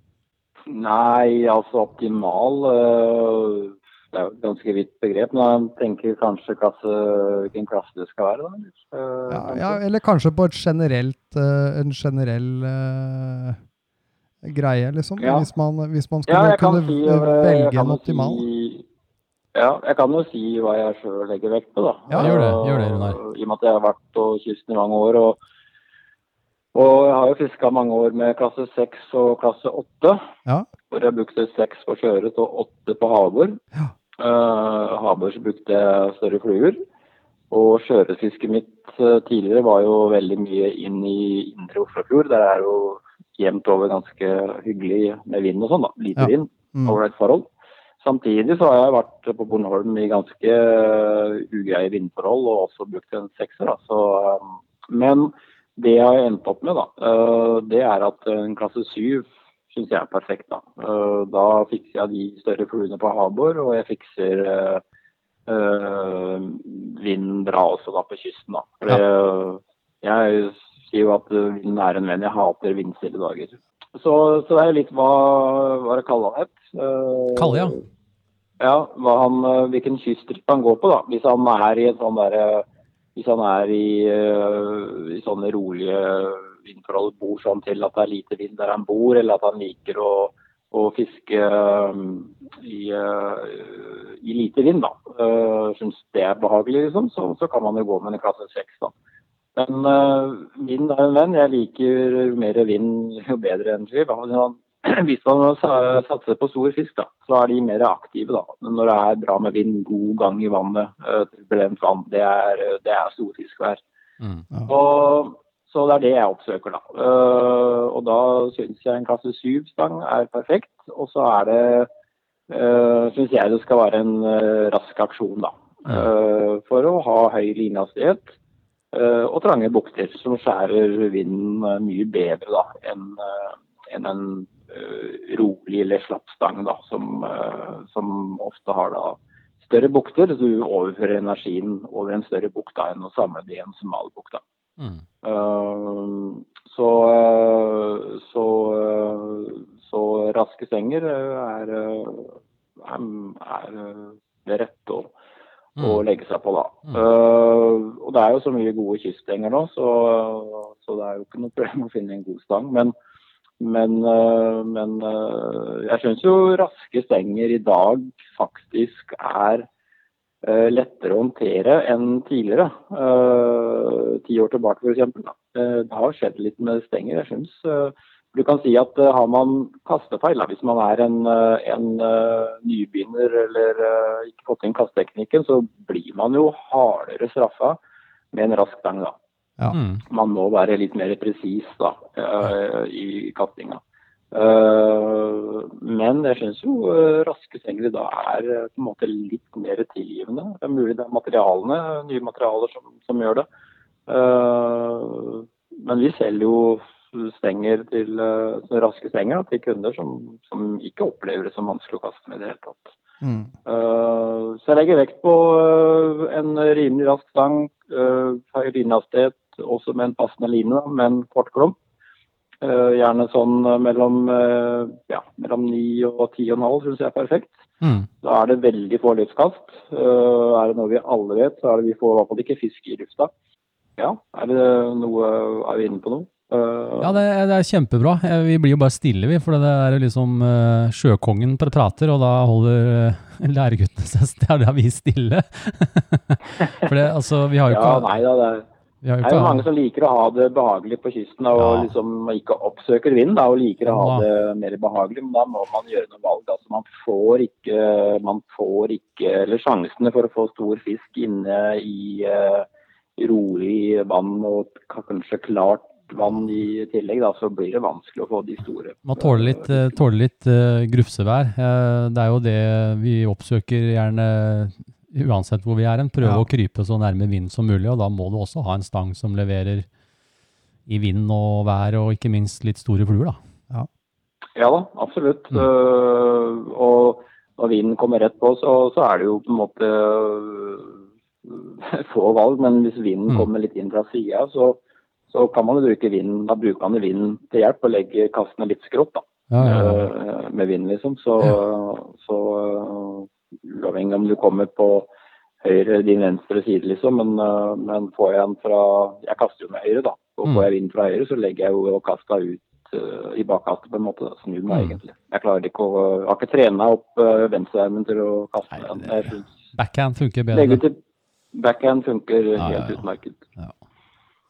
Nei, altså optimal eh, Det er jo et ganske vidt begrep, men jeg tenker kanskje klasse, hvilken klasse det skal være, da. Eh, Ja, kanskje. ja, eller kanskje på et generelt, eh, en generell eh, greie, liksom? Ja. Hvis, man, hvis man Ja, skulle jeg kan kunne si, eh, eh, jeg velge kan en jo optimal? Si, ja, jeg kan jo si hva jeg sjøl legger vekt på, da. Ja, gjør det, gjør det, Runar. Og I og med at jeg har vært på kysten i mange år. og og jeg har jo fiska mange år med klasse 6 og klasse 8. Ja. Hvor jeg brukte 6 på sjøørret og 8 på havbor. Ja. Eh, havbor så brukte jeg større fluer. Og sjøørretfisket mitt eh, tidligere var jo veldig mye inn i indre Oslofjord. Der er jo jevnt over ganske hyggelig med vind og sånn, da. Lite Ja. vind. Mm. Ålreit forhold. Samtidig så har jeg vært på Bornholm i ganske eh, ugreie vindforhold, og også brukt en sekser. Da. Så, eh, men det jeg har endt opp med, da, eh, det er at en klasse syv syns jeg er perfekt. Da. Eh, da fikser jeg de større fluene på havbor, og jeg fikser eh, eh, vind bra også da på kysten. Da. For det, Jeg sier jo at eh, vinden er en venn. Jeg hater vindstille dager. Så, så det er litt hva, hva det kaller han het. Eh, Kalle, ja. ja, hva han, eh, hvilken kystripp han går på, da. Hvis han er i en sånn der, eh, hvis han er i, eh, i sånne rolige vindforhold, bor sånn til at det er lite vind der han bor, eller at han liker å, å fiske eh, i, eh, i lite vind, da. Uh, Syns det er behagelig, liksom, så, så kan man jo gå med en klasse seks, da. Men eh, vind er en venn. Jeg liker jo mer vind, jo bedre enn skiv. Hvis man sa- satser på stor fisk, da, så er de mer aktive. da. Men når det er bra med vind, god gang uh, i vannet, eh, turbulent vann, det er, det er storfiskvær. Mm. Ja. Og Så det er det jeg oppsøker, da. Eh, og da syns jeg en klasse 7-stang er perfekt. Og så er det uh, syns jeg det skal være en eh, rask aksjon, da. Eh, for å ha høy linehastighet eh, og trange bukter, som skjærer vinden eh, mye bedre da, enn eh, enn en eh, rolig eller slapp stang, da, som, eh, som ofte har da større bukter. Så du overfører energien over en større bukt da, enn å samle det i en smal bukt. da. Mm. Ehm, så, eh, så, eh, så raske stenger eh, er, eh, er, er eh, det rette å, å legge seg på, da. Ehm, og det er jo så mye gode kyststenger nå, så, så det er jo ikke noe problem å finne en god stang. Men, men, eh, men eh, jeg syns jo raske stenger i dag faktisk er eh, lettere å håndtere enn tidligere. Eh, Ti år tilbake f.eks. Eh, Det har skjedd litt med stenger. jeg synes. Eh, Du kan si at eh, har man kastefeil, da, hvis man er en, eh, en eh, nybegynner eller eh, ikke fått inn kasteteknikken, så blir man jo hardere straffa med en rask stang. da. Ja. Mm. Man må være litt mer presis da, eh, i kastinga. Eh, men jeg syns jo eh, raske stenger i dag er eh, på en måte litt mer tilgivende. Det er mulig det er materialene, nye materialer som, som gjør det. Eh, men vi selger jo stenger til, eh, sånne raske stenger da, til kunder som, som ikke opplever det som vanskelig å kaste med i det hele tatt. Mm. Eh, så jeg legger vekt på eh, en rimelig rask stang, eh, høy linehastighet, også med en passende line, da, med en kort klump. Eh, gjerne sånn eh, mellom, eh, ja, mellom 9 og 10,5 syns jeg er perfekt. Mm. Da er det veldig få livskast. Eh, er det noe vi alle vet, så er det vi får i hvert fall ikke fisk i lufta. Ja, er det noe Er vi inne på noe? Eh, Ja, det, det er kjempebra. Eh, Vi blir jo bare stille, vi, for det er jo liksom eh, sjøkongen pr- prater, og da holder eh, læreguttene seg stille. Da er vi stille. for det, altså, vi har jo ja, ikke nei da, det er vi har jo Det er jo mange ikke- som liker å ha det behagelig på kysten da, og Ja. liksom ikke oppsøker vind da, og liker å ha Ja. det mer behagelig, men da må man gjøre noen valg. Altså, man, får ikke, man får ikke eller sjansene for å få stor fisk inne i eh, rolig vann og ka- kanskje klart vann i tillegg, da, så blir det vanskelig å få de store. Må tåle litt, eh, tåle litt eh, grufsevær. Eh, det er jo det vi oppsøker gjerne eh, uansett hvor vi er hen. Prøve Ja. å krype så nærme vind som mulig, og da må du også ha en stang som leverer i vind og vær, og ikke minst litt store fluer, da. Ja da, absolutt. Eh, og når vinden kommer rett på, så, så er det jo på en måte eh, få valg. Men hvis vinden Mm. kommer litt inn fra sida, så, så kan man jo bruke vinden. Da bruker man jo vinden til hjelp og legger kastene litt skrått da, Ja, ja, ja. eh, med vind, liksom. Så, så eh, uavhengig om du kommer på høyre, din venstre side, liksom. Men, eh, men får jeg en fra Jeg kaster jo med høyre, da. Og Mm. får jeg vind fra høyre, så legger jeg jo kasta ut eh, i bakkastet, på en måte. da. Snur meg Mm. egentlig. Jeg klarer ikke å Jeg har ikke trent meg opp uh, venstrearmen til å kaste Nei, den. det- Jeg synes Backhand funker bedre. Legge ut i backhand funker ja, helt ja. utmerket.